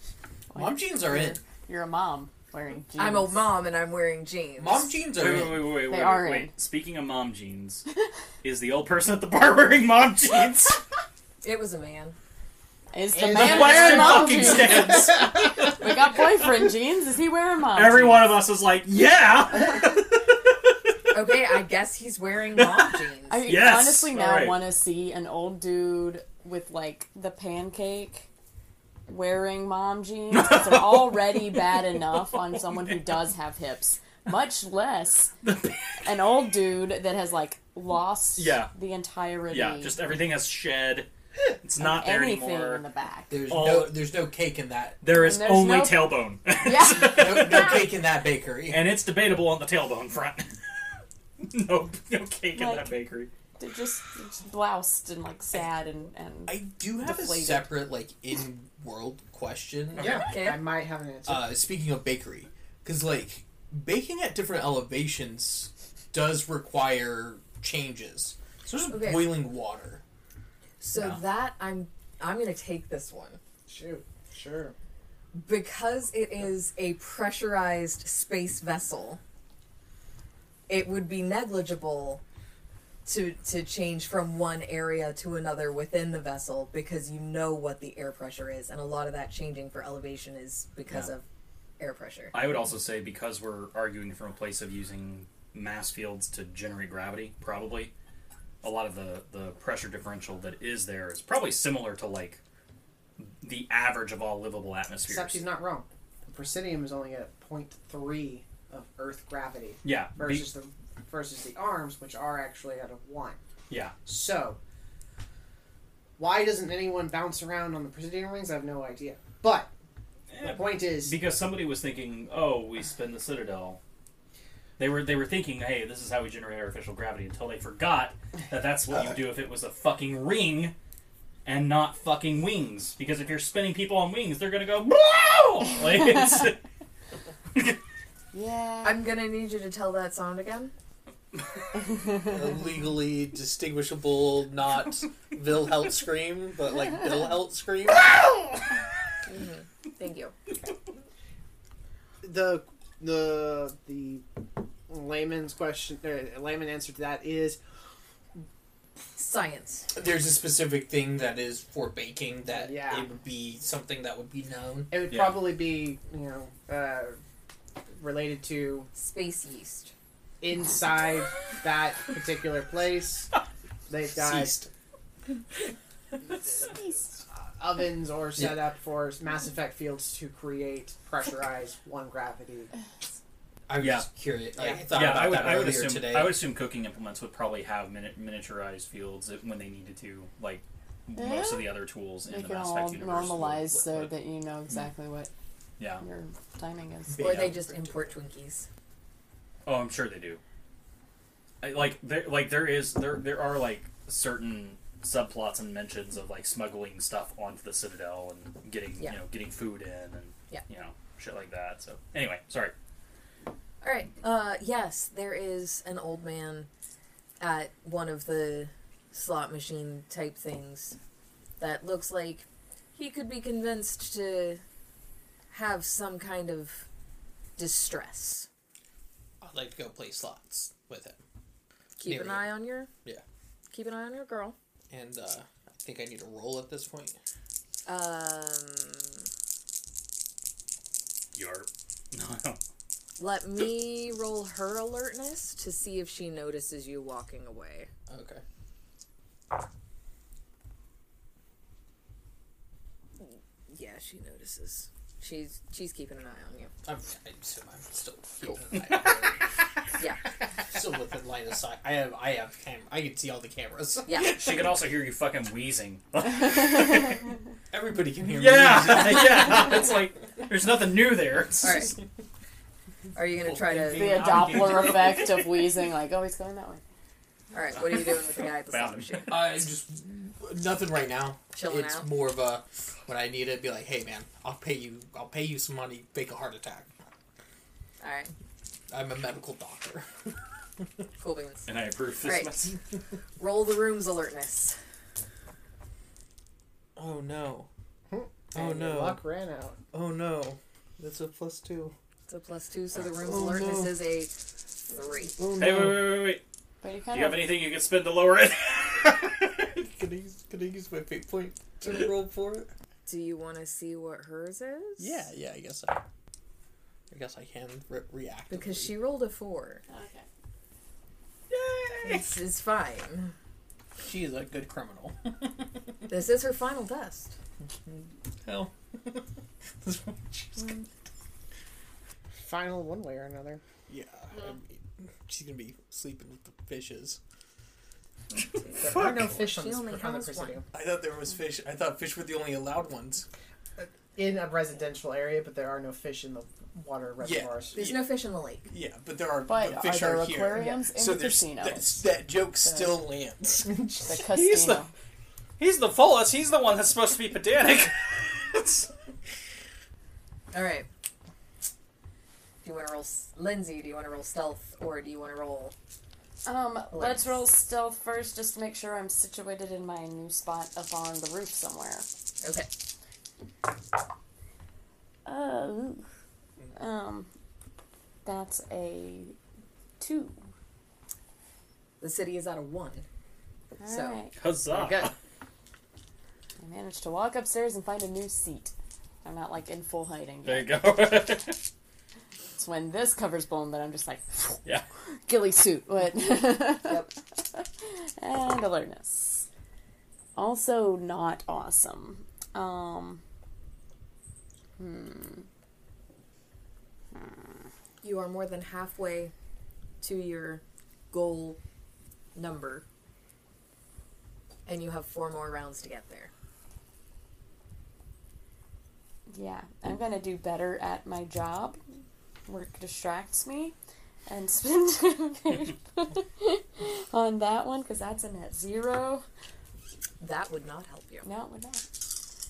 Mom jeans are in. You're a mom wearing jeans. I'm a mom and I'm wearing jeans. Mom jeans Wait, are wait, in. wait, wait, wait, They wait, are wait. in. Speaking of mom jeans, is the old person at the bar wearing mom jeans? It was a man. Is the Is man wearing the question mom fucking jeans? stands. We got boyfriend jeans. Is he wearing mom? Every jeans? one of us is like, yeah. Okay, I guess he's wearing mom jeans. I Yes! honestly All now right. want to see an old dude with like the pancake wearing mom jeans 'cause they're already bad enough on someone who does have hips, much less an old dude that has like lost Yeah. the entirety yeah, just everything has shed. It's of not there anything anymore. in the back. There's All- no there's no cake in that there is And there's only no- tailbone. Yeah. no, no cake in that bakery. and it's debatable on the tailbone front. no, no cake in Like- that bakery. They're just, just bloused and like sad and, and I do have Deflated. a separate like in world question. Yeah, Okay. I might have an answer. Uh, speaking of bakery, because like baking at different elevations does require changes. So there's Okay. boiling water. So that I'm I'm gonna take this one Shoot, sure. because it is a pressurized space vessel. It would be negligible to to change from one area to another within the vessel because you know what the air pressure is, and a lot of that changing for elevation is because Yeah. of air pressure. I would also say because we're arguing from a place of using mass fields to generate gravity, probably a lot of the the pressure differential that is there is probably similar to like the average of all livable atmospheres. Except she's not wrong. The Presidium is only at 0.3 of Earth gravity yeah, be- versus the versus the arms, which are actually at a one. yeah. So, why doesn't anyone bounce around on the Presidium rings? I have no idea. But the point is, Because somebody was thinking, "Oh, we spin the citadel." They were they were thinking, "Hey, this is how we generate artificial gravity." Until they forgot that that's what you do if it was a fucking ring, and not fucking wings. Because if you're spinning people on wings, they're gonna go. "Blow!" Like, it's- yeah. I'm gonna need you to tell that sound again. A legally distinguishable, not Wilhelm scream, but like Wilhelm scream. Thank you. the the the layman's question, uh, layman answer to that is Science. There's a specific thing that is for baking that Yeah. it would be something that would be known. it would Yeah. probably be you know uh, related to Space yeast. inside that particular place. They've got Ceased. ovens or set up for Mass Effect fields to create pressurized one gravity. I was Yeah. just curious. I Yeah. thought yeah, about I would, that I would earlier assume today. I would assume cooking implements would probably have mini- miniaturized fields if- when they needed to, like most of the other tools in Make the it Mass all Effect universe. normalized would- so would- that you know exactly what yeah. your timing is. Yeah. Or they just import Twinkies. Oh, I'm sure they do. I, like there, like there is there there are like certain subplots and mentions of like smuggling stuff onto the Citadel and getting Yeah. you know getting food in and Yeah. you know shit like that. So anyway, sorry. All right. Uh, yes, there is an old man at one of the slot machine type things that looks like he could be convinced to have some kind of distress. I'd like to go play slots with him. Keep Near an you. eye on your Yeah. Keep an eye on your girl. And uh, I think I need a roll at this point. Um, Yarp. No, no. let me roll her alertness to see if she notices you walking away. Okay. Yeah, she notices. She's she's keeping an eye on you. I'm, I'm, so, I'm still keeping an eye Yeah, out. still within line of sight. I have I have cam- I can see all the cameras. yeah. She could also hear you fucking wheezing. Everybody can hear yeah, yeah. It's like there's nothing new there. All right. Are you gonna try to? The Doppler effect of wheezing, like, oh, he's going that way. All right, what are you doing with the guy at the slot Found machine? him. me. I just nothing right now. Chilling it's out. more of a when I need it, be like, hey man, I'll pay you. I'll pay you some money. Fake a heart attack. All right, I'm a medical doctor. cool beans. And I approve this. Right. message. Roll the room's alertness. Oh no. And your Luck ran out. Oh no. That's a plus two. It's a plus two, so the room's Oh, no. alertness is a three. Oh Hey, wait, wait, wait, wait. But you Do kind you of have anything you can spend to lower it? Can I use, can I use my fate point to roll for it? Do you want to see what hers is? Yeah, yeah, I guess I, I guess I can re- react. Because she rolled a four. Okay. This is fine. she is a good criminal. This is her final test. Hell, This one, she's, Final one way or another. yeah, I mean, she's gonna be sleeping with the fishes. There Fuck. are no fish She on, this, only on the has one. Presidio. I thought there was fish. I thought fish were the only allowed ones. In a residential area, but there are no fish in the water reservoirs. There's no fish in the lake. Yeah, but there are But but fish are there here. aquariums in so the there's, casinos? that's- that joke still lands. The He's the casino. he's the fullest. He's the one that's supposed to be pedantic. All right. Do you want to roll, s- Lindsay? Do you want to roll stealth, or do you want to roll? Um, Let's- let's roll stealth first, just to make sure I'm situated in my new spot up on the roof somewhere. Okay. Oh, um, that's a two. The city is at a one. So- Alright. Huzzah! Good. I managed to walk upstairs and find a new seat. I'm not like in full hiding yet. There you go. It's when this cover's blown that I'm just like, yeah. ghillie suit, what? and alertness. Also not awesome. Um, You are more than halfway to your goal number, and you have four more rounds to get there. yeah, I'm gonna do better at my job. Work distracts me, and spend on that one because that's a net zero. That would not help you. No, it would not.